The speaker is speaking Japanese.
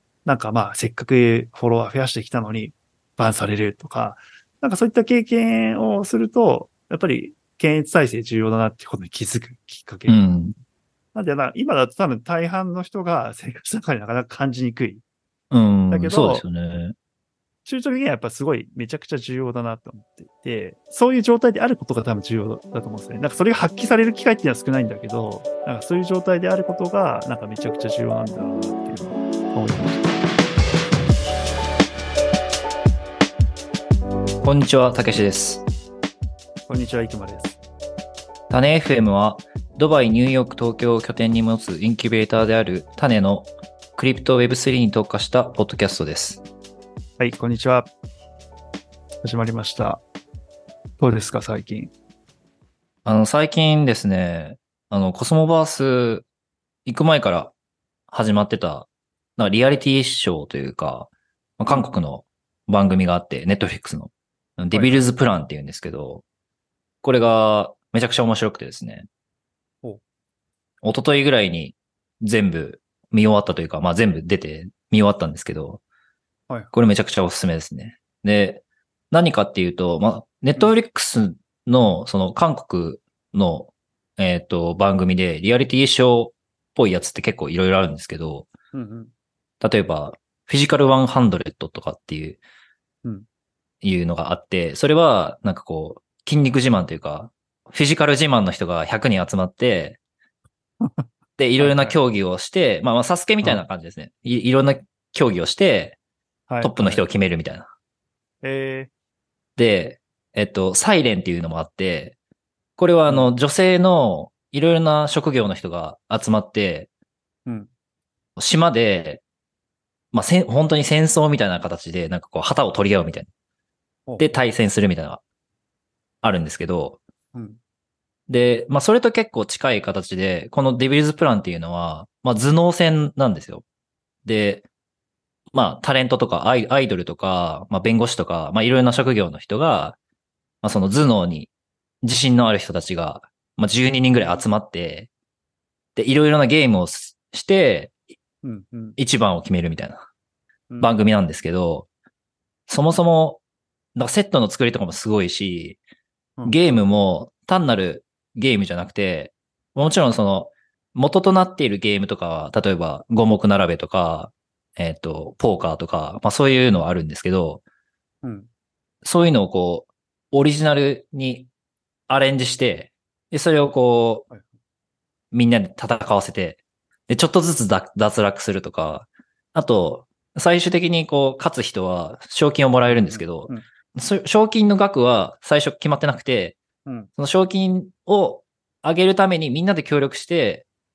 なんかまあ、せっかくフォロワー増やしてきたのに、バンされるとか、なんかそういった経験をすると、やっぱり検閲体制重要だなってことに気づくきっかけ。うん。なんでな、今だと多分大半の人が生活の中でなかなか感じにくい。うん。だけどそうですよね。中長期的にはやっぱすごいめちゃくちゃ重要だなと思っていて、そういう状態であることが多分重要だと思うんですね。なんかそれが発揮される機会っていうのは少ないんだけど、なんかそういう状態であることが、なんかめちゃくちゃ重要なんだろうなっていうのを思いました。こんにちは、たけしです。こんにちは、いくまです。種 FM は、ドバイ、ニューヨーク、東京を拠点に持つインキュベーターである種のクリプト Web3 に特化したポッドキャストです。はい、こんにちは。始まりました。どうですか、最近？あの、最近ですね、あの、コスモバース行く前から始まってた、なんかリアリティショーというか、まあ韓国の番組があって、ネットフリックスの、デビルズプランっていうんですけど、これがめちゃくちゃ面白くてですねほう。一昨日ぐらいに全部見終わったというか、まあ全部出て見終わったんですけど、はいこれめちゃくちゃおすすめですね。で、何かっていうと、まあ、ネットフリックスの、その韓国の、えっ、と、番組で、リアリティショーっぽいやつって結構いろいろあるんですけど、うんうん。例えば、フィジカル100とかっていう、うんいうのがあって、それは、なんかこう、筋肉自慢というか、フィジカル自慢の人が100人集まって、で、いろいろな競技をして、まあまあ、サスケみたいな感じですね。いいろんな競技をして、はい。トップの人をはい決めるみたいな。えで、えっと、サイレンっていうのもあって、これはあの、女性のいろいろな職業の人が集まって、うん島で、まあ、せん本当に戦争みたいな形で、なんかこう、旗を取り合うみたいな。で、対戦するみたいなのがあるんですけど、ーうん。で、まあ、それと結構近い形で、このデビルズプランっていうのは、まあ、頭脳戦なんですよ。で、まあ、タレントとかアイアイドルとか、まあ、弁護士とか、まあ、いろいろな職業の人が、まあ、その頭脳に自信のある人たちが、まあ、12人ぐらい集まって、で、いろいろなゲームをしして、うん。うん。一番を決めるみたいなうん番組なんですけど、そもそも、なんかセットの作りとかもすごいし、うんゲームも単なるゲームじゃなくて、もちろんその元となっているゲームとかは、例えば五目並べとか、えっ、と、ポーカーとか、まあそういうのはあるんですけど、うん。そういうのをこう、オリジナルにアレンジして、で、それをこうはい、みんなで戦わせて、で、ちょっとずつ脱脱落するとか、あと、最終的にこう、勝つ人は賞金をもらえるんですけど、うんそ賞金の額は最初決まってなくて、うん。その賞金を上げるためにみんなで協力して